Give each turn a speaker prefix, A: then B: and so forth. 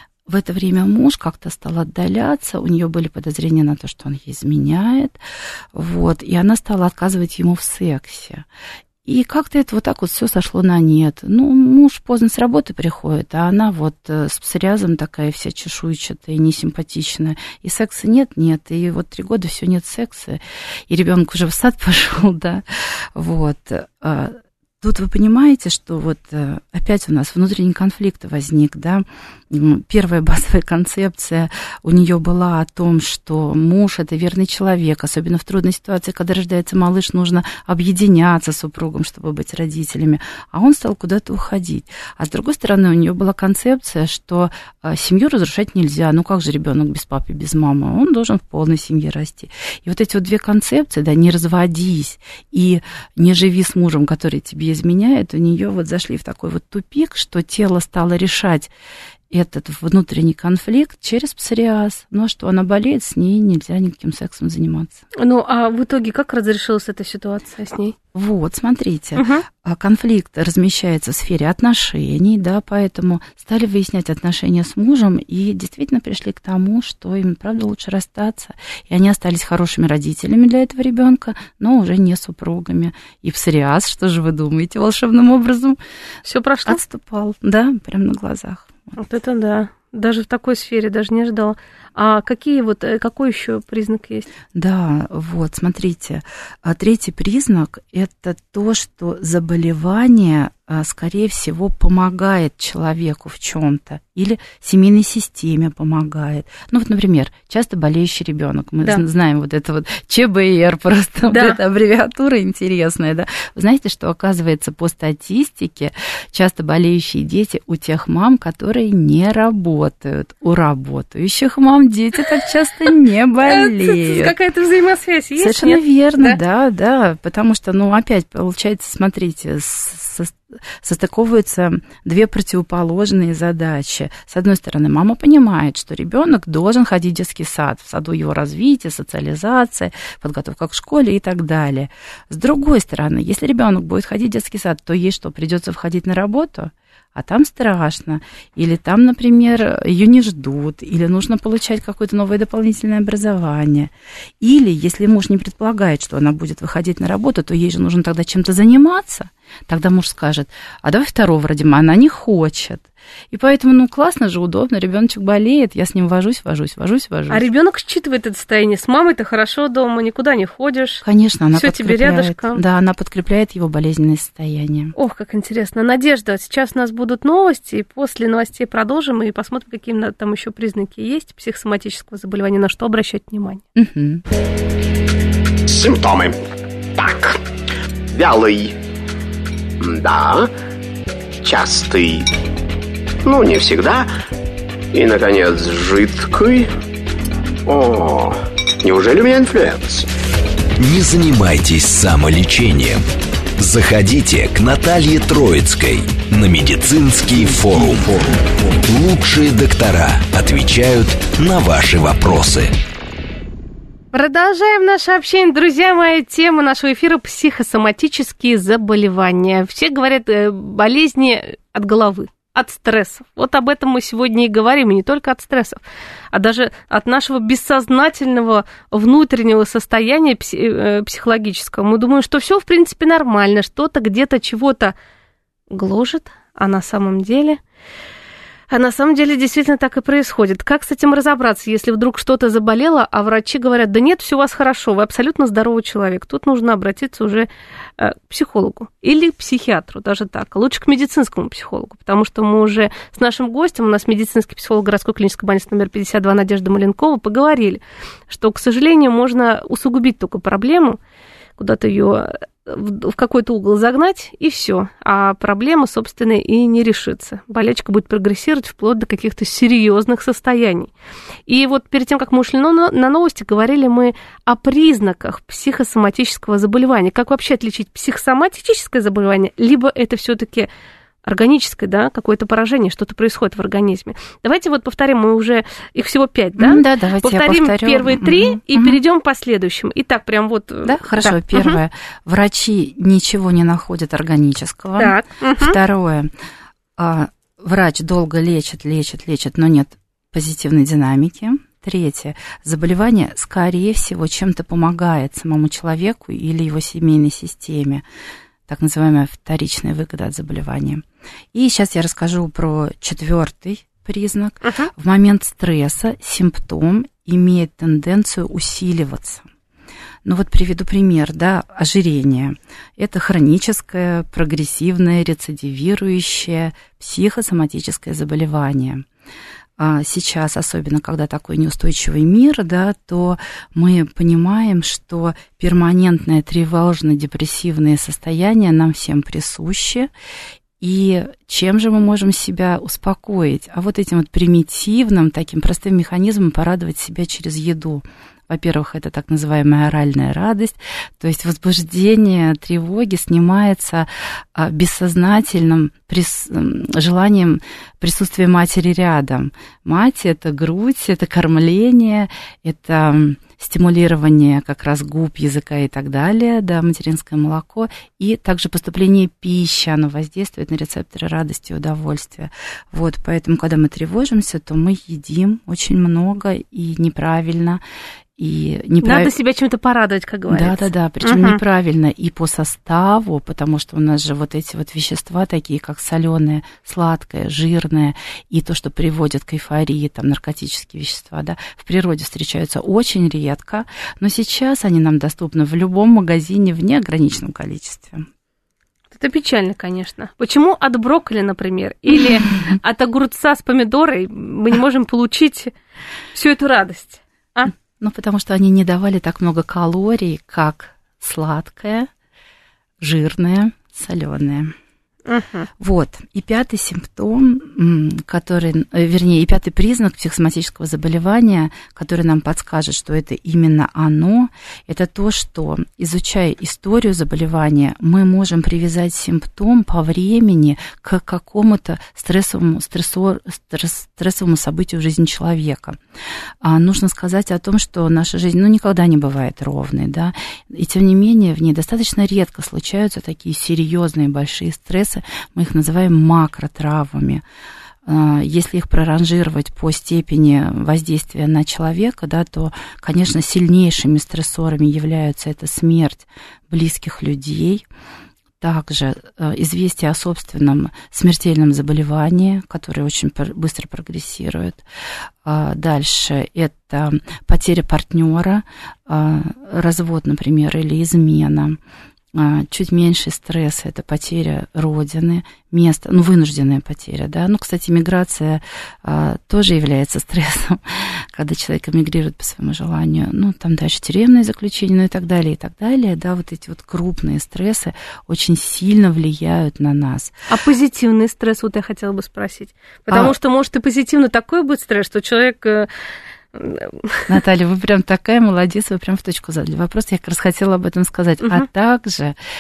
A: В это время муж как-то стал отдаляться, у нее были подозрения на то, что он ей изменяет, вот, и она стала отказывать ему в сексе. И как-то это вот так вот все сошло на нет. Ну, муж поздно с работы приходит, а она вот э, с псориазом такая вся чешуйчатая, несимпатичная. И секса нет, нет. И вот три года все нет секса. И ребенок уже в сад пошел, да. Вот. Тут вы понимаете, что вот э, опять у нас внутренний конфликт возник, да. Первая базовая концепция у нее была о том, что муж это верный человек, особенно в трудной ситуации, когда рождается малыш, нужно объединяться с супругом, чтобы быть родителями, а он стал куда-то уходить. А с другой стороны, у нее была концепция, что э, семью разрушать нельзя. Ну как же ребенок без папы, без мамы? Он должен в полной семье расти. И вот эти вот две концепции, да, не разводись и не живи с мужем, который тебе изменяет, у нее вот зашли в такой вот тупик, что тело стало решать этот внутренний конфликт через псориаз. А что, она болеет, с ней нельзя никаким сексом заниматься.
B: Ну, а в итоге как разрешилась эта ситуация с ней?
A: Вот, смотрите, угу. конфликт размещается в сфере отношений, да, поэтому стали выяснять отношения с мужем и действительно пришли к тому, что им, правда, лучше расстаться. И они остались хорошими родителями для этого ребенка, но уже не супругами. И псориаз, что же вы думаете, волшебным образом
B: все прошло?
A: Отступал, да, прямо на глазах.
B: Вот это да. Даже в такой сфере даже не ждала. А какие вот, э, какой еще признак есть?
A: Да, вот, смотрите. А третий признак – это то, что заболевание скорее всего, помогает человеку в чем-то или семейной системе помогает. Ну вот, например, часто болеющий ребенок. Мы да. знаем вот это вот ЧБР, просто да. вот эта аббревиатура интересная, да. Вы знаете, что оказывается по статистике часто болеющие дети у тех мам, которые не работают. У работающих мам дети так часто не болеют.
B: Какая-то взаимосвязь есть?
A: Совершенно верно, да, да, потому что, ну, опять получается, смотрите, со состыковываются две противоположные задачи. С одной стороны, мама понимает, что ребенок должен ходить в детский сад, в саду его развития, социализация, подготовка к школе и так далее. С другой стороны, если ребенок будет ходить в детский сад, то ей что, придется входить на работу? а там страшно, или там, например, ее не ждут, или нужно получать какое-то новое дополнительное образование. Или, если муж не предполагает, что она будет выходить на работу, то ей же нужно тогда чем-то заниматься. Тогда муж скажет, а давай второго родим, а она не хочет. И поэтому, ну, классно же, удобно, ребеночек болеет, я с ним вожусь, вожусь, вожусь, вожусь.
B: А ребенок считывает это состояние. С мамой ты хорошо дома, никуда не ходишь.
A: Конечно, она
B: Все тебе рядышком.
A: Да, она подкрепляет его болезненное состояние.
B: Ох, как интересно. Надежда, сейчас у нас будут новости, и после новостей продолжим и посмотрим, какие там еще признаки есть психосоматического заболевания, на что обращать внимание. Угу.
C: Симптомы. Так, вялый. Да. Частый ну, не всегда. И, наконец, жидкий. О, неужели у меня инфлюенс?
D: Не занимайтесь самолечением. Заходите к Наталье Троицкой на медицинский форум. Лучшие доктора отвечают на ваши вопросы.
B: Продолжаем наше общение. Друзья мои, тема нашего эфира – психосоматические заболевания. Все говорят э, болезни от головы, от стрессов. Вот об этом мы сегодня и говорим, и не только от стрессов, а даже от нашего бессознательного внутреннего состояния э, психологического. Мы думаем, что все в принципе нормально, что-то где-то чего-то гложет, а на самом деле а на самом деле действительно так и происходит. Как с этим разобраться, если вдруг что-то заболело, а врачи говорят, да нет, все у вас хорошо, вы абсолютно здоровый человек. Тут нужно обратиться уже э, к психологу или к психиатру, даже так. Лучше к медицинскому психологу, потому что мы уже с нашим гостем, у нас медицинский психолог городской клинической больницы номер 52 Надежда Маленкова, поговорили, что, к сожалению, можно усугубить только проблему, куда-то ее в какой-то угол загнать, и все. А проблема, собственно, и не решится. Болячка будет прогрессировать вплоть до каких-то серьезных состояний. И вот перед тем, как мы ушли на новости, говорили мы о признаках психосоматического заболевания. Как вообще отличить психосоматическое заболевание, либо это все-таки органическое, да, какое-то поражение, что-то происходит в организме. Давайте вот повторим, мы уже их всего пять, да?
A: Mm, да, давайте
B: Повторим
A: я
B: первые три mm-hmm. и mm-hmm. перейдем к последующим. Итак, прям вот.
A: Э, да, хорошо. Так. Первое. Mm-hmm. Врачи ничего не находят органического.
B: Так.
A: Mm-hmm. Второе. А, врач долго лечит, лечит, лечит, но нет позитивной динамики. Третье. Заболевание, скорее всего, чем-то помогает самому человеку или его семейной системе так называемая вторичная выгода от заболевания. И сейчас я расскажу про четвертый признак. Uh-huh. В момент стресса симптом имеет тенденцию усиливаться. Ну вот приведу пример, да, ожирение. Это хроническое, прогрессивное, рецидивирующее психосоматическое заболевание. А сейчас, особенно когда такой неустойчивый мир, да, то мы понимаем, что перманентное тревожно-депрессивное состояние нам всем присуще, и чем же мы можем себя успокоить? А вот этим вот примитивным, таким простым механизмом порадовать себя через еду. Во-первых, это так называемая оральная радость, то есть возбуждение тревоги снимается а, бессознательным прис... желанием присутствия матери рядом. Мать – это грудь, это кормление, это стимулирование как раз губ, языка и так далее, да, материнское молоко, и также поступление пищи, оно воздействует на рецепторы радости и удовольствия. Вот, поэтому, когда мы тревожимся, то мы едим очень много и неправильно, и неправ...
B: Надо себя чем-то порадовать, как говорится.
A: Да, да, да. Причем uh-huh. неправильно и по составу, потому что у нас же вот эти вот вещества, такие как соленое, сладкое, жирное, и то, что приводит к эйфории, там наркотические вещества, да, в природе встречаются очень редко, но сейчас они нам доступны в любом магазине в неограниченном количестве.
B: Это печально, конечно. Почему от брокколи, например, или от огурца с помидорой мы не можем получить всю эту радость? А?
A: Ну, потому что они не давали так много калорий, как сладкое, жирное, соленое. Uh-huh. Вот. И пятый симптом, который, э, вернее, и пятый признак психосоматического заболевания, который нам подскажет, что это именно оно, это то, что, изучая историю заболевания, мы можем привязать симптом по времени к какому-то стрессовому, стрессор, стресс, стрессовому событию в жизни человека. А нужно сказать о том, что наша жизнь ну, никогда не бывает ровной, да, и тем не менее в ней достаточно редко случаются такие серьезные большие стрессы, стрессы, мы их называем макротравмами. А, если их проранжировать по степени воздействия на человека, да, то, конечно, сильнейшими стрессорами являются это смерть близких людей, также э, известие о собственном смертельном заболевании, которое очень быстро прогрессирует. А, дальше это потеря партнера, а, развод, например, или измена. А, чуть меньше стресса, это потеря родины, места, ну, вынужденная потеря, да. Ну, кстати, миграция а, тоже является стрессом, когда человек эмигрирует по своему желанию. Ну, там дальше тюремное заключение, ну и так далее, и так далее, да, вот эти вот крупные стрессы очень сильно влияют на нас.
B: А позитивный стресс, вот я хотела бы спросить, потому а... что, может, и позитивно такой будет стресс, что человек э,
A: Наталья, вы прям такая молодец, вы прям в точку задали вопрос. Я как раз хотела об этом сказать. Угу. А также